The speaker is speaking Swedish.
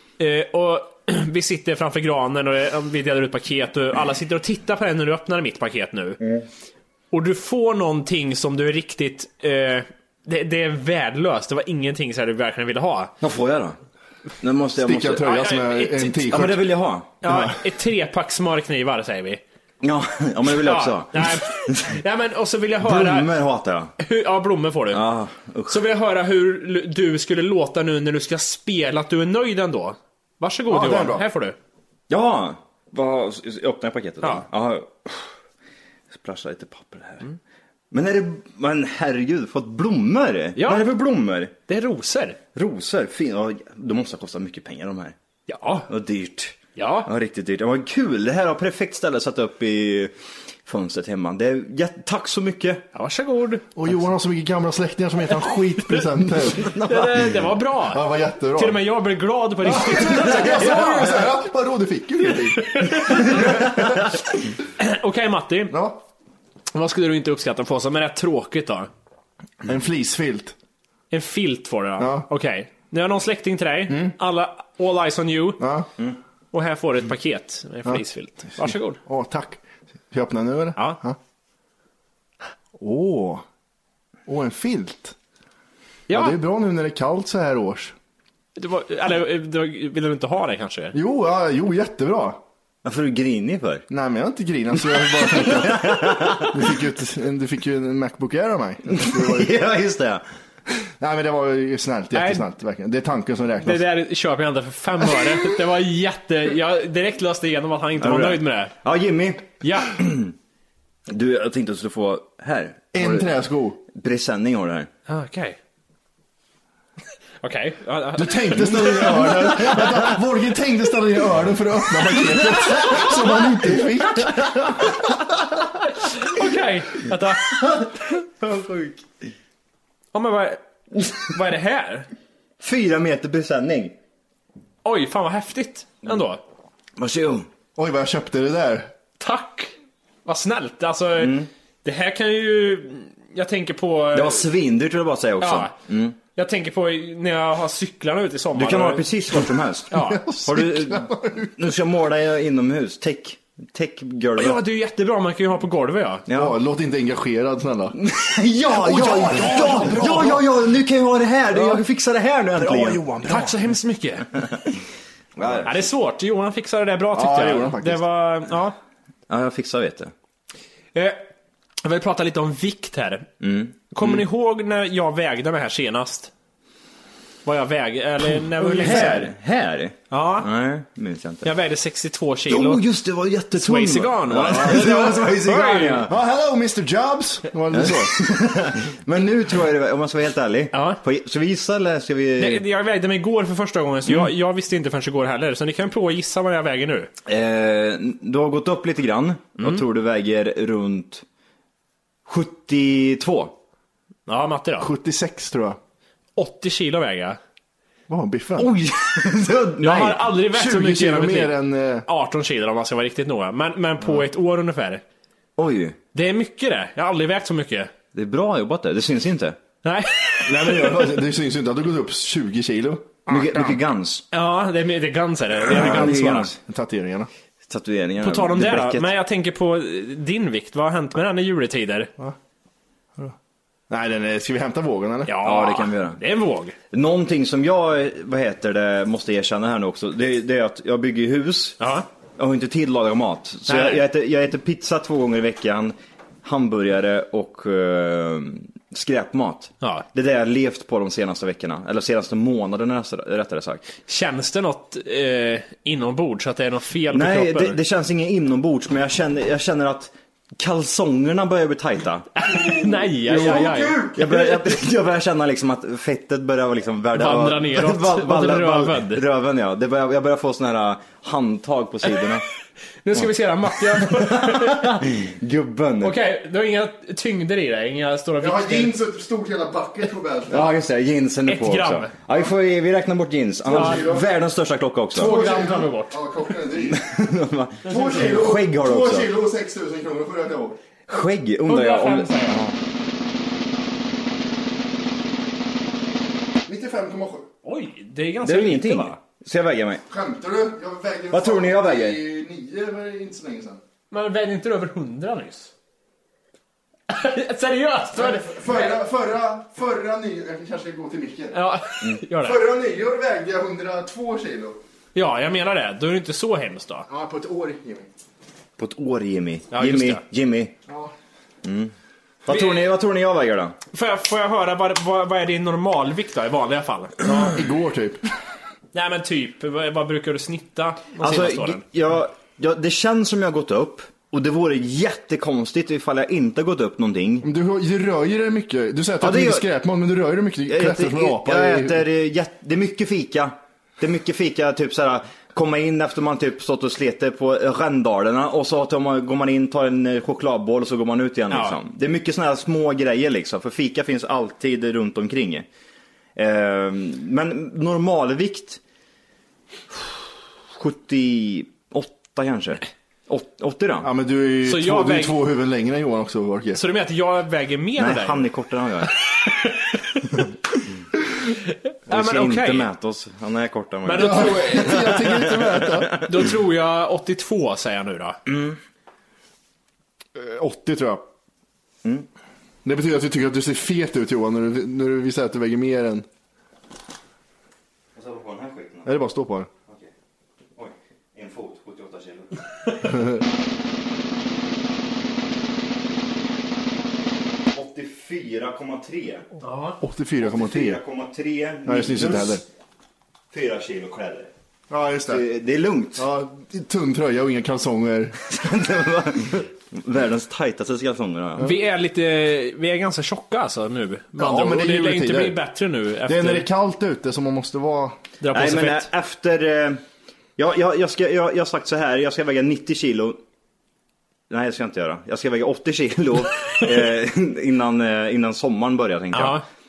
Eh, och vi sitter framför granen och eh, vi delar ut paket och alla sitter och tittar på den när du öppnar mitt paket nu. Mm. Och du får någonting som du är riktigt... Eh, det, det är värdelöst. Det var ingenting så här du verkligen ville ha. Vad får jag då? Nu måste jag... Stickad måste... tröja som är en t-shirt. Ja men det vill jag ha. Ja, ett trepack smörknivar säger vi. Ja, ja men det vill jag också Ja, ha. nej, nej, men och så vill jag höra... Blommor hatar jag. Hur, ja, blommor får du. Ja, usch. Så vill jag höra hur l- du skulle låta nu när du ska spela, att du är nöjd ändå. Varsågod Ja, det är Johan, bra. här får du. Ja! Vad, öppnar jag paketet? Ja. Ja. Jaha. Splashar lite papper här. Men är det, men herregud, fått blommor? Ja. Vad är det för blommor? Det är rosor. Rosor, fin. Ja, de måste ha kostat mycket pengar de här. Ja. Och dyrt. Ja. ja riktigt dyrt. Ja, vad kul, det här har perfekt ställe att sätta upp i fönstret hemma. Det är, ja, tack så mycket. ja varsågod. Och Johan har så mycket gamla släktingar som heter han skitpresenter. Det, det, det var Ja, det bra. var jättebra. Till och med jag blir glad på riktigt. Jag sa ju såhär, ja, vadå du fick ju ingenting. Okej Matti, Ja, vad skulle du inte uppskatta att få som är rätt tråkigt då? en fleecefilt. En filt får du då? Ja. Mm. Okej. Nu har jag någon släkting till dig. Alla, all eyes on you. Mm. Ja, Och här får du ett paket med en fleecefilt. Varsågod. åh tack. Ska jag öppna nu eller? Ja. Åh, åh en filt. Ja. Ja, det är bra nu när det är kallt så här års. det var, eller eh, det var- vill du inte ha det kanske? Jo, ja, jo jättebra. Varför är du grinig för? Nej, men jag är inte grinig. Alltså, jag bara tänkte att du fick, ju ett, du fick ju en Macbook Air av mig. ja, just det. Nej, men det var ju snällt. Jättesnällt. Verkligen. Det är tanken som räknas. Det där köper jag inte för fem öre. Det var jätte... Jag direkt löste igenom att han inte var nöjd med det. Ja, Jimmy. Ja. Du, jag tänkte att du skulle få här. En Har du- träsko. Presenning har du här. Ah, Okej. Okej. Du tänkte ställa ner ölen. Vänta, Wolke tänkte ställa ner ölen för att öppna paketet som han inte fick. Okej, vänta. Vad sjuk. Ja, men vad, vad är det här? Fyra meter presenning. Oj, fan vad häftigt ändå. Varsågod. Oj, vad jag köpte det där. Tack! Vad snällt. Alltså, det här kan ju... Jag tänker på... Mm. Det var svindyrt vill jag bara säga också. Ja. Mm. Jag tänker på när jag har cyklarna ute i sommar. Du kan vara Och- precis vart som helst. Ja. Har du, nu ska jag måla inomhus. Täck, täck golvet. Ja, det är ju jättebra. Man kan ju ha på golvet ja. Ja, låt inte engagerad snälla. Ja, Åh, ja, ja, bra, ja, ja, ja, nu kan jag ha det här. Jag fixar det här nu äntligen. Tack så hemskt mycket. ja, det är svårt. Johan fixade det bra tyckte Ja, det jag. gjorde han faktiskt. Det var... Ja. Ja, jag fixar vet du. Eh, Jag vill prata lite om vikt här. Mm. Kommer ni ihåg när jag vägde mig här senast? Vad jag vägde? Eller när vi Här? Här? Ja. Nej, minns jag inte. Jag vägde 62 kilo. Jo, just det, var jättetung. Swayzegan va? Det var Swayzegan ja. Ja, hello Mr Jobs. Var det så? Men nu tror jag det, om man ska vara helt ärlig. På, ska vi gissa eller ska vi... Nej, Jag vägde mig igår för första gången, så Mm. jag, jag visste inte förrän igår heller. Så ni kan prova att gissa vad jag väger nu. Eh, du har gått upp lite grann. Jag tror du väger runt 72. Ja, Matte då? 76 tror jag. 80 kilo väger jag. Vad biffen? Oj! Jag har aldrig vägt så 20 mycket i hela kilo mitt mer liv. än... eh, 18 kilo om man ska vara riktigt noga. Men, men på ett år ungefär. Oj, Det är mycket det. Jag har aldrig vägt så mycket. det är bra jobbat där. Det syns inte. Nej. Nej, men det, det syns ju inte att du gått upp 20 kilo. Mycket, mycket guns. Ja, det är, det är Guns är det. Det är Guns bara. Tatueringarna. Tatueringar. På tal om det, då. bläcket. Men jag tänker på eh, din vikt. Vad har hänt med den i juletider? Nej, den är, ska vi hämta vågen eller? Ja, det kan vi göra. Det är en våg. Någonting som jag, vad heter det, måste erkänna här nu också. Det, det är att jag bygger ju hus. Ja. Jag har inte tid att laga mat. Så Nej. jag, jag, äter, jag äter pizza två gånger i veckan, hamburgare och eh, skräpmat. Ja. Det är det jag har levt på de senaste veckorna. Eller senaste månaderna nästa- rättare sagt. Känns det något eh, inombords? Att det är något fel på Nej, kroppen? det, det känns inget inombords men jag känner, jag känner att kalsongerna börjar bli tajta. Nej, aj, aj, aj. Jag börjar, jag, jag börjar känna liksom att fettet börjar liksom värda Vandra neråt, Val- åt valla- vall- röven. Röven ja. Det börjar, jag börjar få såna här äh, handtag på sidorna. Nu ska vi se här, Matti. Gubben. Okej, du har inga tyngder i dig? Inga stora Jag har vikter? jeans och ett stort jävla bucket på bältet. Ja just det, jeansen är Ett på gram. också. Ja, vi, får, vi räknar bort jeans. Annars, kilo. Världens största klocka också. Två gram tar vi bort. Ja, klockan är dyr. Två kilo, Skägg har du två också. kilo och 6 000 kronor får jag ta ihåg. Skägg undrar jag om... 105, säger 95,7. Oj, det är Det är ganska väl lite, ingenting? va? Ska jag väga mig? Skämtar du? Jag väger Vad tror ni jag väger? 9 var inte så länge sedan. Men vägde inte du över 100 nyss? Seriöst? Vad är det? Förra, förra, förra nyår, jag kanske ska gå till micken. Ja, Mm. gör det. Förra nyår vägde jag 102 kilo. Ja, jag menar det. Då är det inte så hemskt då. Ja, på ett år Jimmy. På ett år Jimmy. Ja, just Jimmy, det. Jimmy. Mm. Ja. Vad tror, ni, vad tror ni jag väger då? Får jag, får jag höra, vad, vad, vad är din normalvikt då i vanliga fall? Igår typ. Nej men typ, vad, vad brukar du snitta de senaste Alltså, åren? jag, jag, det känns som jag gått upp. Och det vore jättekonstigt ifall jag inte gått upp någonting. Du, hör- du rör ju dig mycket. Du säger att du äter Ja, det mycket gör- skräpmat, men du rör ju dig mycket. Du Jag klättrar som en äter, apa. jag i- äter eh, jätte, det är mycket fika. Det är mycket fika, typ såhär, komma in efter man typ stått och slitit på Rändalerna och så tar man, går man in, tar en eh, chokladboll och så går man ut igen Ja. liksom. Det är mycket sådana här små grejer liksom, för fika finns alltid runt omkring. Eh, men normalvikt 78 kanske? Åt- 80 då? Ja, men du är ju Så två, jag du är väg- två huvuden längre än Johan också, Wolke. Så du menar att jag väger mer än Nej, dig? han är kortare än jag är. Ja, Vi ska men inte okej. mäta oss, han är kortare än Men jag då är. tror jag, jag tänker inte mäta. då tror jag 82 säger jag nu då. Mm. 80 tror jag. Mm. Det betyder att du tycker att du ser fet ut Johan, när du, när du visar att du väger mer än... Jag sätter på den här skiten. Är det bara att stå på den? Oj, en fot, 78 kilo. 84,3. 84,3. 84,3. Nej, det syns inte heller. 4 kilo kläder. Ja, just det. Det är lugnt. Ja, tunn tröja och inga kalsonger. Världens tajtaste kalsonger har jag. Vi är lite, vi är ganska tjocka alltså nu. med Ja, andra men ord. det är Och det lär juletider. inte bli bättre nu efter... Det är när det är kallt ute som man måste vara... Dra på Nej, sig men fett. eh, efter... eh, Ja, jag, jag, ska, jag, jag har sagt så här, jag ska väga 90 kilo. Nej, det ska jag inte göra. Jag ska väga 80 kilo eh, innan, eh, innan sommaren börjar, tänker jag. Ja.